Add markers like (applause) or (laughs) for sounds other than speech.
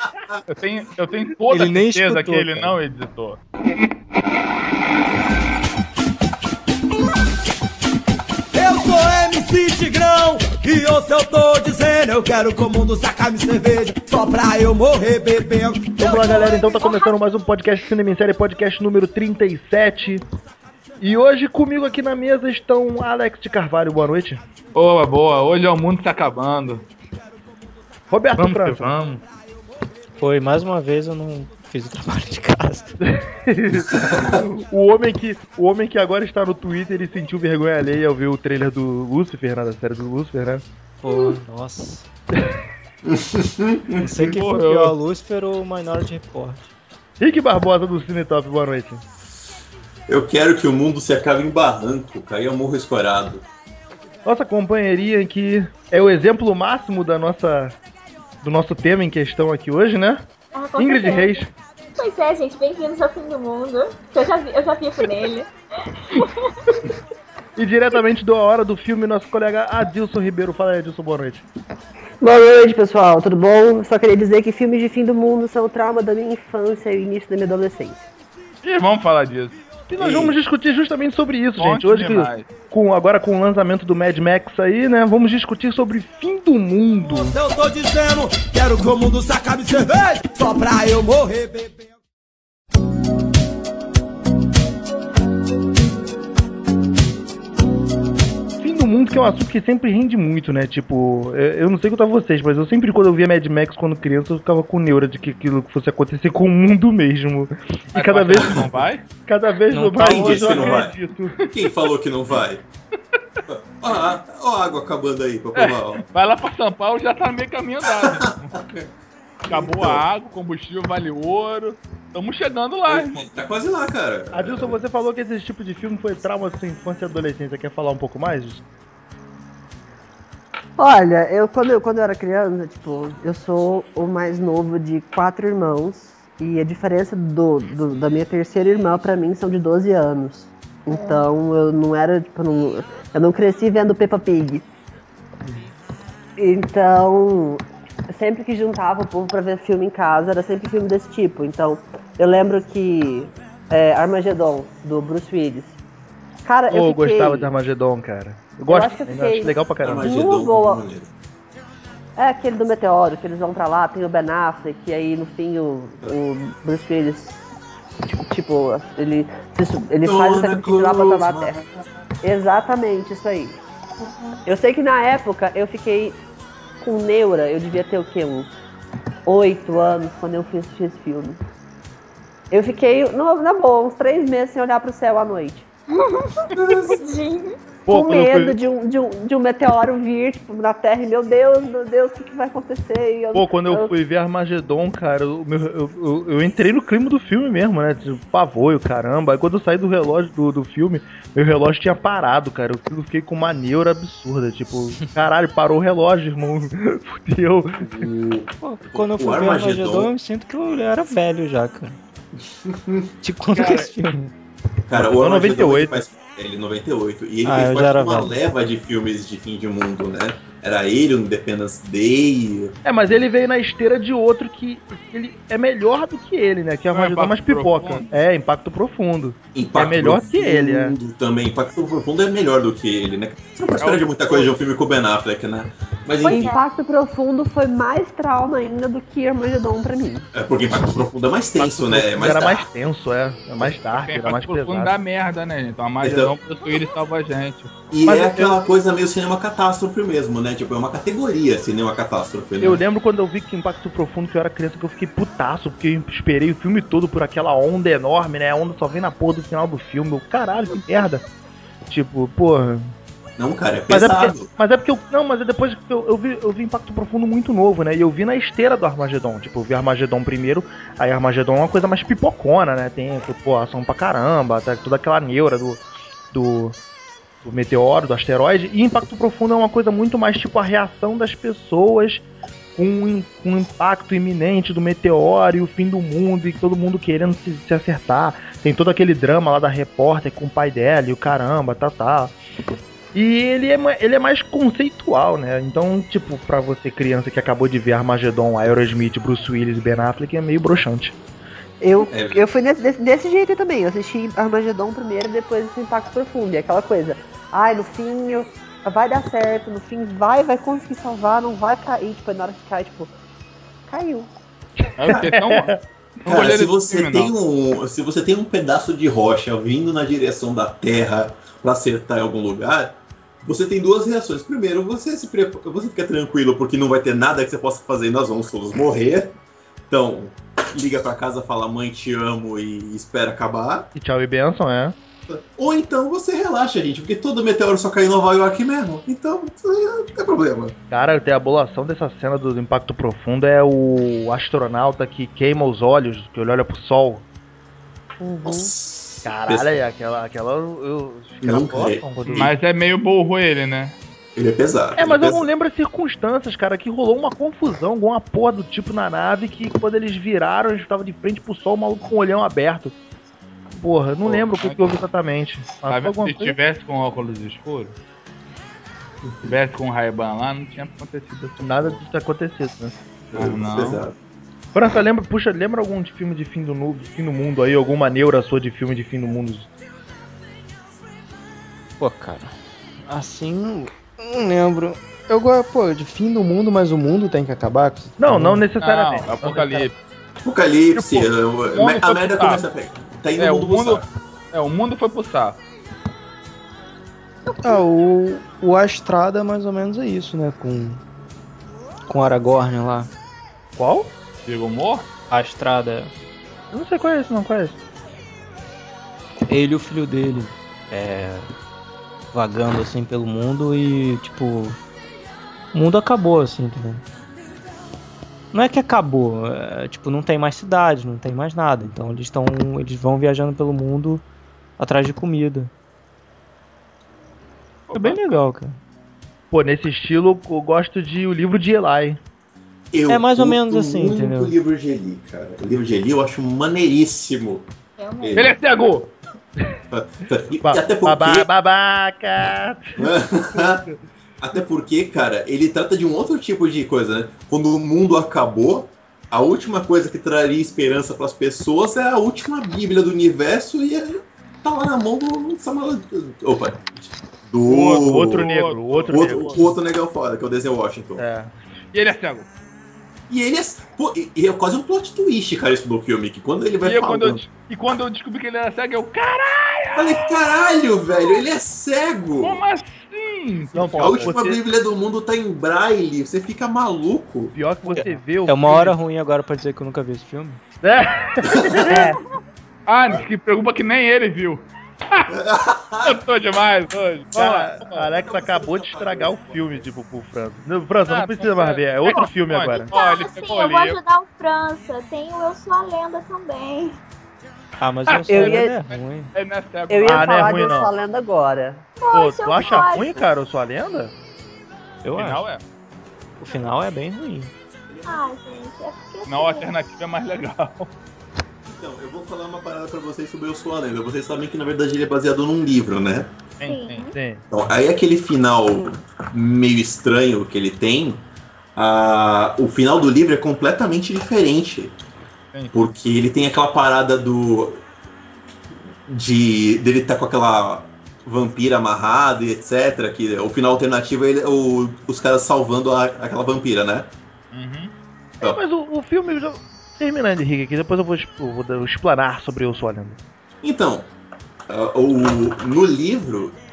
eu tenho, eu tenho toda Ele a nem certeza escutou, que ele cara. não editou. Eu sou MC Tigrão e ouça eu tô dizendo Eu quero que o mundo saca minha cerveja Só pra eu morrer bebendo Vamos lá, galera. Então tá começando mais um podcast Cinema em Série, podcast número 37. E hoje comigo aqui na mesa estão Alex de Carvalho, boa noite. Boa, boa. Hoje é o mundo se acabando. Roberto Vamos que França. vamos. Foi, mais uma vez eu não fiz o trabalho de casa. o, homem que, o homem que agora está no Twitter e sentiu vergonha alheia ao ver o trailer do Lucifer, né, da série do Lucifer, né? Pô, nossa. Não sei quem foi Morreu. pior, Lucifer ou Minority Report. Rick Barbosa do Cinetop, boa noite. Eu quero que o mundo se acabe em barranco, caia morro escorado. Nossa companheirinha que é o exemplo máximo da nossa do nosso tema em questão aqui hoje, né? Ah, com Ingrid certeza. Reis. Pois é, gente, bem-vindos ao fim do mundo. Eu já, vi, eu já vivo nele. E diretamente do A Hora do Filme, nosso colega Adilson Ribeiro. Fala aí, Adilson, boa noite. Boa noite, pessoal. Tudo bom? Só queria dizer que filmes de fim do mundo são o trauma da minha infância e o início da minha adolescência. E vamos falar disso. E nós vamos discutir justamente sobre isso, gente. Forte Hoje, que- demais. com, agora com o lançamento do Mad Max aí, né? Vamos discutir sobre fim do mundo. Ouça eu tô dizendo Quero que o mundo saca minha cerveja Só pra eu morrer bebendo Fim do mundo que é um assunto que sempre rende muito, né? Tipo, é- eu não sei quanto a vocês, mas eu sempre, quando eu via Mad Max quando criança, eu ficava com neura de que aquilo fosse acontecer com o mundo mesmo. E Vai cada falar que vez, ele Não vai? cada vez Não tá mais onde hoje eu esse não vai. acredito. Quem falou que não vai? Ó, a- ó a água acabando aí pra provar. ó. Vai lá pra São Paulo, já tá meio caminho andado. Acabou a água, o combustível vale ouro. Tamo chegando lá, irmão. Tá quase lá, cara. Adilson, você falou que esse tipo de filme foi trauma da sua infância e adolescência. Quer falar um pouco mais? Olha, eu quando, eu quando eu era criança, tipo, eu sou o mais novo de quatro irmãos. E a diferença do, do- da minha terceira irmã pra mim são de 12 anos. Então eu não era, tipo, não- eu não cresci vendo Peppa Pig. Então, sempre que juntava o povo pra ver filme em casa, era sempre filme desse tipo. Então, eu lembro que é, Armagedon, do Bruce Willis. Cara, Ou eu eu fiquei... gostava de Armagedon, cara. Eu Eu acho gosto, que eu ainda acho fiquei- legal pra caramba. Armagedon, Boa. como maneiro. É aquele do meteoro, que eles vão pra lá, tem o Ben Affleck, e aí no fim o, o Bruce Willis, tipo, tipo, ele, se su- ele faz o Dona sacrifício lá pra salvar a Cruz, Terra. Exatamente, isso aí. Eu sei que na época eu fiquei com neura, eu devia ter o quê? Uns oito anos quando eu fui assistir esse filme. Eu fiquei, no- na boa, uns três meses sem olhar pro céu à noite. Gente, Pô, com quando eu fui- medo de, um, de, um, de um meteoro vir tipo, na Terra e, meu Deus, meu Deus, o que, que vai acontecer? E eu Pô, quando eu fui ver Armagedon, cara, o meu- eu, eu- eu entrei no clima do filme mesmo, né? Tipo, pavor e o caramba. Aí quando eu saí do relógio do, do filme, meu relógio tinha parado, cara. Eu fiquei com uma neura (laughs) absurda. Tipo, caralho, parou o relógio, irmão. (laughs) Fudeu. Pô, quando eu O fui ver Armagedon. Armagedon, eu sinto que eu era velho já, cara. Tipo, quando que é esse filme? Cara, o Então, Armagedon 98. Ele, faz, ele é 98. E ele Ah, eu já fez parte de era uma velho. leva de filmes de fim de mundo, né? Era ele, o Independence Day. É, mas ele veio na esteira de outro que ele é melhor do que ele, né? Que é Não é Armagedon mais Impacto pipoca. Profundo? É, impacto profundo. Impacto É melhor que ele, é. Profundo Também. Impacto Profundo é melhor do que ele, né? Você não pode esperar de muita coisa de um filme com o Ben Affleck, né? Mas O enfim, impacto profundo foi mais trauma ainda do que Armagedon pra mim. é porque Impacto Profundo é mais tenso, né? É mais era dark. mais tenso, é. Era mais dark, Tem era mais impacto profundo da pesado. merda, né, gente? Então a magia não possuir e salva a gente. E Mas é eu- aquela coisa meio cinema catástrofe mesmo, né? Tipo, é uma categoria cinema catástrofe, né? Eu lembro quando eu vi que Impacto Profundo, que eu era criança, que eu fiquei putaço, porque eu esperei o filme todo por aquela onda enorme, né? A onda só vem na porra do final do filme. Eu, caralho, que merda. Tipo, porra. Não, cara, é Mas é, pesado. porque, mas é porque eu. Não, mas é depois que eu, eu vi, eu vi Impacto Profundo muito novo, né? E eu vi na esteira do Armagedon. Tipo, eu vi Armagedon primeiro. Aí Armagedon é uma coisa mais pipocona, né? Tem, pô, ação pra caramba, tá, toda aquela neura do. do do meteoro, do asteroide, e impacto profundo é uma coisa muito mais tipo a reação das pessoas com um com o impacto iminente do meteoro e o fim do mundo e todo mundo querendo se, se acertar. Tem todo aquele drama lá da repórter com o pai dela e o caramba, tá, tá. E ele é, ma- ele é mais conceitual, né? Então, tipo, pra você criança que acabou de ver Armagedon, Aerosmith, Bruce Willis e Ben Affleck, é meio broxante. Eu, É. eu fui nesse, desse, desse jeito aí também. Eu assisti Armagedon primeiro, depois esse Impacto Profundo. E aquela coisa. Ai, no fim eu- vai dar certo, no fim vai, vai conseguir salvar, não vai cair. Tipo, aí na hora que cai, tipo, caiu. Aí eu fiquei (laughs) tão. não Cara, olhei se esse você, filme, tem não. um, se você tem um pedaço de rocha vindo na direção da Terra pra acertar em algum lugar, você tem duas reações. Primeiro, você se prepara, você fica tranquilo porque não vai ter nada que você possa fazer e nós vamos todos morrer. Então, liga pra casa, fala mãe, te amo e espera acabar. E tchau e benção, é. Ou então você relaxa, gente, porque todo meteoro só cai em Nova York mesmo. Então, não tem problema. Cara, até a abolação dessa cena do Impacto Profundo é o astronauta que queima os olhos, que ele olha pro sol. Uhum. Nossa. Caralho, é aquela, aquela, eu, aquela um Não, cara. abolação, Rodrigo. Mas é meio burro ele, né? Ele é pesado. É, ele mas eu pesado. não lembro as circunstâncias, cara, que rolou uma confusão, alguma porra do tipo na nave, que quando eles viraram, eles estavam de frente pro sol, o maluco com o olhão aberto. Porra, eu não Pô, lembro o que, mas- que houve exatamente. Mas foi Sabe, Ah, alguma se coisa- tivesse com óculos escuros, se tivesse com um Ray-Ban lá, não tinha acontecido assim. Nada disso ter acontecido, né? Ah, não. é Pesado. França, lembra, puxa, lembra algum de filme de fim do, nu- de fim do mundo aí, alguma neura sua de filme de fim do mundo? Pô, cara. Assim, não lembro. Eu gosto, pô, de fim do mundo, mas o mundo tem que acabar. Não, não Não, necessariamente. Apocalipse. Apocalipse, Tipo, eu- o mundo a foi merda pro começa a pegar. Tá indo É, no o mundo pro mundo. saco. É, o mundo foi pro saco. Ah, o, o Astrada mais ou menos é isso, né? Com. Com Aragorn lá. Qual? Digo, morto? A Estrada. Eu não sei qual é esse, não, qual é esse? Ele e o filho dele. É. Vagando assim pelo mundo e, tipo. O mundo acabou, assim, entendeu? Não é que acabou, é, tipo, não tem mais cidade, não tem mais nada. Então eles estão. Eles vão viajando pelo mundo atrás de comida. É bem legal, cara. Pô, nesse estilo eu gosto de o livro de Eli. Eu É mais ou curto menos assim, muito entendeu? O livro de Eli, cara. O livro de Eli eu acho maneiríssimo. Realmente. Ele é cego! E, Ba- até babá, porque. babaca! (laughs) até porque, cara, ele trata de um outro tipo de coisa, né? Quando o mundo acabou, a última coisa que traria esperança pras pessoas é a última Bíblia do universo e é- tá lá na mão do Samuel. Opa! Do. Outro, outro, outro negro, outro, negro. outro, negão foda, que é o Denzel Washington. É. E ele é cego. E ele é, pô, e- e é quase um plot twist, cara, isso do filme, que quando ele vai E, eu, falando- quando eu, des- e quando eu descobri que ele era cego, eu, cara, Falei, caralho, velho, ele é cego. É como assim? Não, A Paulo, última você, Bíblia do mundo tá em braille, você fica maluco. pior que você vê o É uma filme- hora ruim agora pra dizer que eu nunca vi esse filme. Ah, que preocupa que nem ele (laughs) viu. eu tô demais hoje. Vamos lá. Cara, a Alex acabou de estragar o filme, tipo, pro França. Não, França, Ah, não precisa mais ver, é outro filme Olha, agora. Olha, ele assim, pegou eu vou ali. ajudar o França. Tem o Eu Sou a Lenda também. Ah, mas eu, eu eu ia- é ruim. Ele não é cego. Eu ia Ah, não é falar ruim, de Eu não. Sou a Lenda agora. Pô, Poxa, tu eu acha gosto. ruim, cara, o Sua Lenda? Eu No final acho. é. O final é bem ruim. Ah, gente, é porque Não, a assim, alternativa é mais legal. Então, eu vou falar uma parada pra vocês sobre Eu Sou a Lenda. Vocês sabem que, na verdade, ele é baseado num livro, né? Sim, sim. Sim. Então, aí aquele final meio estranho que ele tem, ah, o final do livro é completamente diferente. Sim. Porque ele tem aquela parada do. De, dele tá com aquela vampira amarrada e etc. Que o final alternativo é ele- o- os caras salvando a- aquela vampira, né? Uhum. É, mas o, o filme. Já... Terminando, Henrique, aqui, depois eu vou, exp- eu vou dar- explanar sobre Eu Sou a Lenda. Então, ah, o, no livro,